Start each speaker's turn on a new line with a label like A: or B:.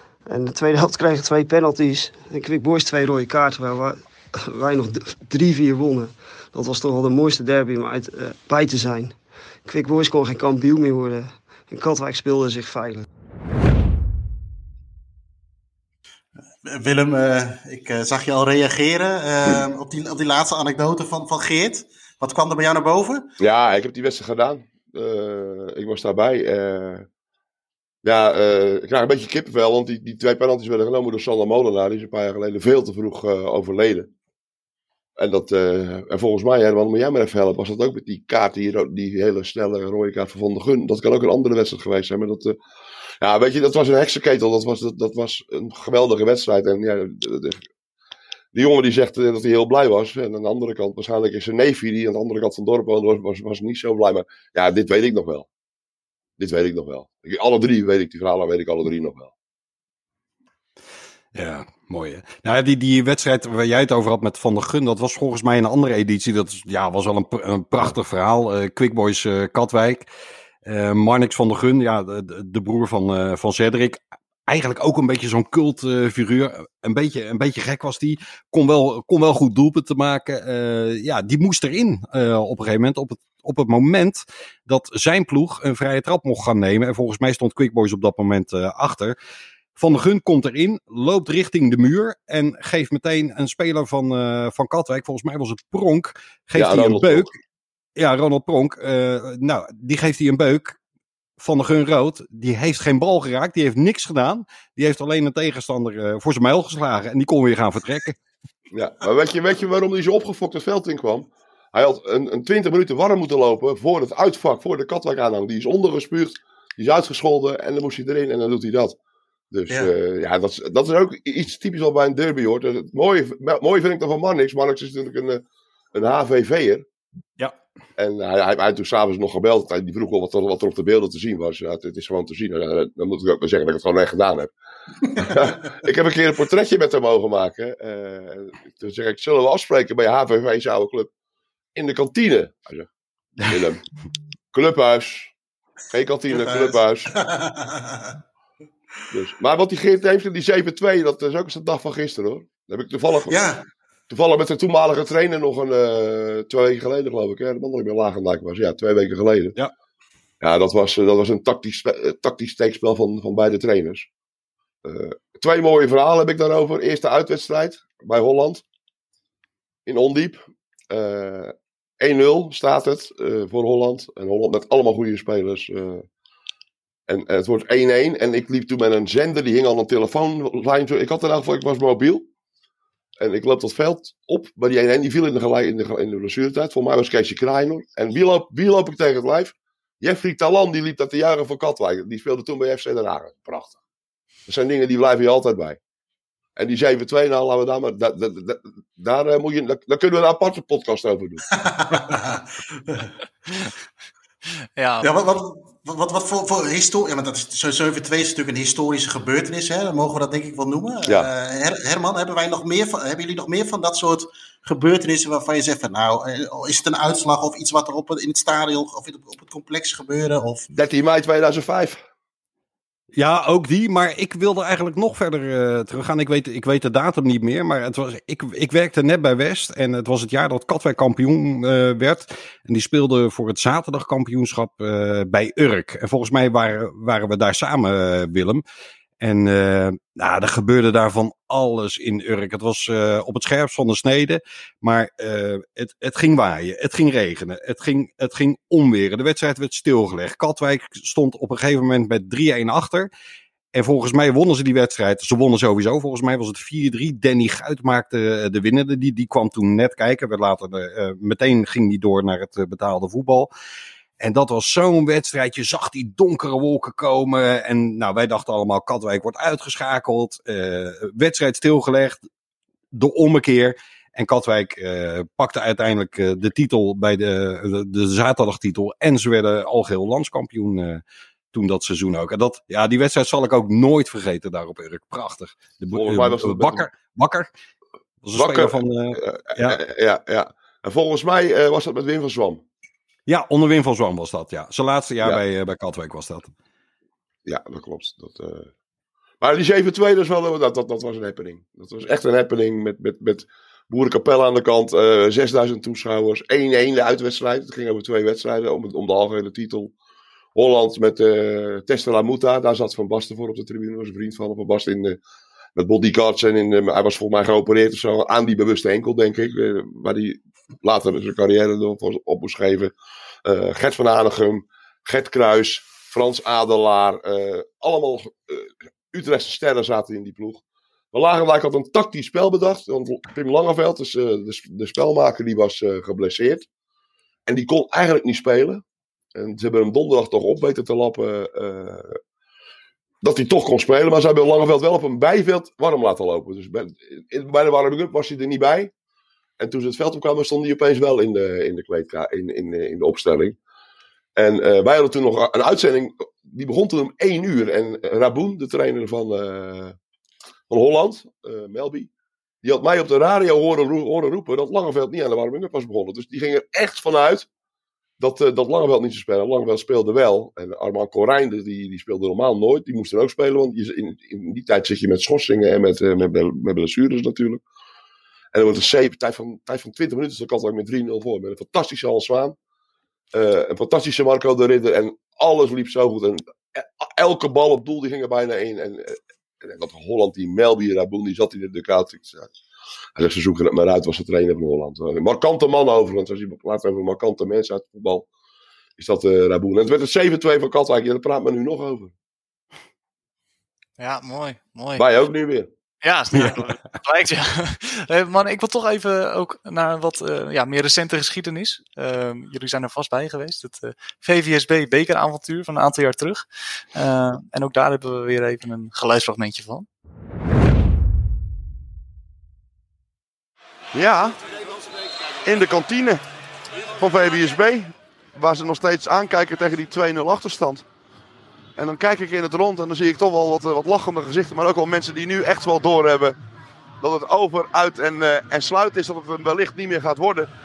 A: En de tweede helft kregen twee penalties. En Quick Boys twee rode kaarten waar wij, nog 3-4 wonnen. Dat was toch wel de mooiste derby om uit, uh, bij te zijn. Quick Boys kon geen kampioen meer worden. En Katwijk speelde zich veilig.
B: Willem, uh, ik uh, zag je al reageren uh, op, die, op die laatste anekdote van, van Geert. Wat kwam er bij jou naar boven?
C: Ja, ik heb die wedstrijd gedaan. ik was daarbij. ja, ik krijg een beetje kippenvel, want die, die twee penalties werden genomen door Sander Molenaar. Die is een paar jaar geleden veel te vroeg overleden. En, dat, en volgens mij, Herman, moet jij maar even helpen, was dat ook met die kaart, die, die hele snelle rode kaart van Van Gun. Dat kan ook een andere wedstrijd geweest zijn, maar dat ja, weet je, dat was een heksenketel. Dat was, dat, dat was een geweldige wedstrijd. En ja, de, de, die jongen die zegt eh, dat hij heel blij was. En aan de andere kant, waarschijnlijk is zijn neefje die aan de andere kant van het dorp was, was, was niet zo blij. Maar ja, dit weet ik nog wel. Dit weet ik nog wel. Alle drie weet ik, die verhalen weet ik alle drie nog wel.
D: Ja, mooi hè. Nou, die, die wedstrijd waar jij het over had met Van der Gun, dat was volgens mij een andere editie. Dat ja, was wel een, een prachtig verhaal. Uh, Quick Boys uh, Katwijk. Uh, Marnix van der Gun, ja, de, de broer van, uh, van Cedric. Eigenlijk ook een beetje zo'n cultfiguur. een, beetje, een beetje gek was die. Kon wel, kon wel goed doelpunten maken. ja, die moest erin op een gegeven moment. Op het, op het moment dat zijn ploeg een vrije trap mocht gaan nemen. En volgens mij stond Quick Boys op dat moment achter. Van der Gun komt erin, loopt richting de muur en geeft meteen een speler van, van Katwijk, volgens mij was het Pronk, geeft ja, hij een beuk. Ja, Ronald Pronk. Uh, nou, die geeft hij een beuk. Van der Gun rood, die heeft geen bal geraakt, die heeft niks gedaan. Die heeft alleen een tegenstander uh, voor zijn mijl geslagen en die kon weer gaan vertrekken.
C: Ja, maar weet je, weet je waarom hij zo opgefokt het veld in kwam? Hij had een, een 20 minuten warm moeten lopen voor het uitvak, voor de Katwijk aanhang. Die is ondergespuugd, die is uitgescholden en dan moest hij erin en dan doet hij dat. Dus ja, uh, ja dat, is, dat is ook iets typisch al bij een derby hoor. Het mooie, mooie vind ik dan van Marnix. Marnix is natuurlijk een, een HVV'er.
D: Ja.
C: En hij, hij, hij had toen s'avonds nog gebeld. Hij die vroeg wel wat er, wat er op de beelden te zien was. Ja, het, het, is gewoon te zien. Dan moet ik ook wel zeggen dat ik het gewoon echt gedaan heb. ik heb een keer een portretje met hem mogen maken. Uh, toen zeg ik, zullen we afspreken bij HVV Zoude Club? In de kantine. Hij zegt, Willem, clubhuis. Geen kantine, clubhuis. Dus, maar wat die Geert heeft, die 7-2, dat is ook eens de dag van gisteren hoor. Dat heb ik toevallig,
B: ja.
C: Toevallig met de toenmalige trainer nog een, uh, twee weken geleden geloof ik. Hè, de man ik bij Lagendijk was. Ja, twee weken geleden.
D: Ja.
C: Ja, dat was, dat was een tactisch, uh, tactisch steekspel van, van beide trainers. Uh, twee mooie verhalen heb ik daarover. Eerste uitwedstrijd bij Holland. In Ondiep. 1-0 staat het voor Holland. En Holland met allemaal goede spelers. En, het wordt 1-1. En ik liep toen met een zender, die hing aan een telefoonlijn. Ik had elk geval, ik was mobiel. En ik loop dat veld op bij die 1-1. Die viel in de, in de, in de blessuretijd. Voor mij was Keesje Kreiner. En wie loop, wie loop ik tegen het lijf? Jeffrey Talan, die liep dat de jaren van Katwijk. Die speelde toen bij FC Den Haag. Prachtig. Dat zijn dingen die blijven je altijd bij. En die 7-2, nou laten we daar maar. Da, da, da, daar, uh, moet je, daar, kunnen we een aparte podcast over doen.
B: ja, ja wat, wat, wat, wat voor, voor historie. Ja, maar dat is, 7-2 is natuurlijk een historische gebeurtenis, hè? Dan mogen we dat denk ik wel noemen.
C: Ja.
B: Uh, Herman, hebben, wij nog meer van, hebben jullie nog meer van dat soort gebeurtenissen waarvan je zegt van nou, eh, is het een uitslag of iets wat er op, in het stadion of op het complex gebeurde? Of...
C: 13 mei 2005.
D: Ja, ook die. Maar ik wilde eigenlijk nog verder uh, teruggaan. Ik weet, ik weet de datum niet meer. Maar het was, ik, ik werkte net bij West. En het was het jaar dat Katwijk kampioen uh, werd. En die speelde voor het zaterdagkampioenschap uh, bij Urk. En volgens mij waren, waren we daar samen, Willem. En uh, nou, er gebeurde daar van alles in Urk. Het was uh, op het scherpst van de snede. Maar uh, het, het ging waaien, het ging regenen, het ging, het ging omweren. De wedstrijd werd stilgelegd. Katwijk stond op een gegeven moment met 3-1 achter. En volgens mij wonnen ze die wedstrijd. Ze wonnen sowieso. Volgens mij was het 4-3. Danny Guit maakte de winnende. Die, die kwam toen net kijken. Werd later meteen ging die door naar het betaalde voetbal. En dat was zo'n wedstrijd. Je zag die donkere wolken komen. En nou, wij dachten allemaal, Katwijk wordt uitgeschakeld. Uh, wedstrijd stilgelegd. De ommekeer. En Katwijk uh, pakte uiteindelijk uh, de titel bij de, de, de, zaterdagtitel. En ze werden algeheel landskampioen toen dat seizoen ook. En dat, ja, die wedstrijd zal ik ook nooit vergeten daar op Urk. Prachtig. De,
C: volgens mij was het
D: Bakker. Bakker. Was een
C: Bakker.
D: van...
C: ja. ja, ja. En volgens mij was dat met Wim van Zwam.
D: Ja, onder Wim van Zwan was dat, ja. Zijn laatste jaar ja. bij, uh, bij Katwijk was dat.
C: Ja, dat klopt. Dat, uh... Maar die 7-2, dat, wel, dat, dat, dat was een happening. Dat was echt een happening met, met, met Boerenkapelle aan de kant. Uh, 6000 toeschouwers. 1-1 de uitwedstrijd. Het ging over twee wedstrijden om, om de algehele titel. Holland met uh, Testela Muta. Daar zat Van Basten voor op de tribune. was een vriend van Van Basten in de, met bodyguards. En in, hij was volgens mij geopereerd of zo. Aan die bewuste enkel, denk ik. waar hij later zijn carrière door op moest geven. Uh, Gert van Hanegem, Gert Kruis, Frans Adelaar. Uh, allemaal uh, Utrechtse sterren zaten in die ploeg. Maar Lagerwijk had een tactisch spel bedacht. Want Pim Langeveld, dus, de, de, spelmaker, die was geblesseerd. En die kon eigenlijk niet spelen. En ze hebben hem donderdag toch op weten te lappen. dat hij toch kon spelen. Maar ze hebben Langeveld wel op een bijveld warm laten lopen. Dus bij, bij de warming-up was hij er niet bij. En toen ze het veld opkwamen, stond hij opeens wel in de, in de kleedkamer, in, in, in de opstelling. En uh, wij hadden toen nog een uitzending, die begon toen om één uur. En Raboen, de trainer van, van Holland, uh, Melby. Die had mij op de radio horen, horen roepen dat Langeveld niet aan de warming-up was begonnen. Dus die ging er echt vanuit dat, dat Langeveld niet zou spelen. Langeveld speelde wel. En Armand Corijn, die, die speelde normaal nooit. Die moest er ook spelen, want in, in, die tijd zit je met schorsingen en met, met blessures natuurlijk. En dan wordt een zeep, tijd van, tijd van 20 minuten, dus dan kan het met 3-0 voor. Met een fantastische Hans Zwaan. Uh, een fantastische Marco de Ridder. En alles liep zo goed. En elke bal op doel, die ging er bijna in. En, en dat Holland, die Melby Raboul, die zat in de Ducat. Hij zegt, ze zoeken het maar uit, was de trainer van Holland. Een markante man overigens, als je praat over markante mensen uit het voetbal, is dat uh, Raboul. En het werd een 7-2 van Katwijk, ja, daar praat men nu nog over.
E: Ja, mooi, mooi.
C: Wij ook nu weer.
E: Ja, ja. lijkt ja. Man, ik wil toch even ook naar wat uh, ja, meer recente geschiedenis. Uh, jullie zijn er vast bij geweest. Het uh, VVSB bekeravontuur van een aantal jaar terug. Uh, en ook daar hebben we weer even een geluidsfragmentje van.
F: Ja, in de kantine van VVSB. Waar ze nog steeds aankijken tegen die 2-0 achterstand. En dan kijk ik in het rond en dan zie ik toch wel wat, wat lachende gezichten. Maar ook wel mensen die nu echt wel doorhebben dat het over, uit en, uh, en sluit is. Dat het wellicht niet meer gaat worden.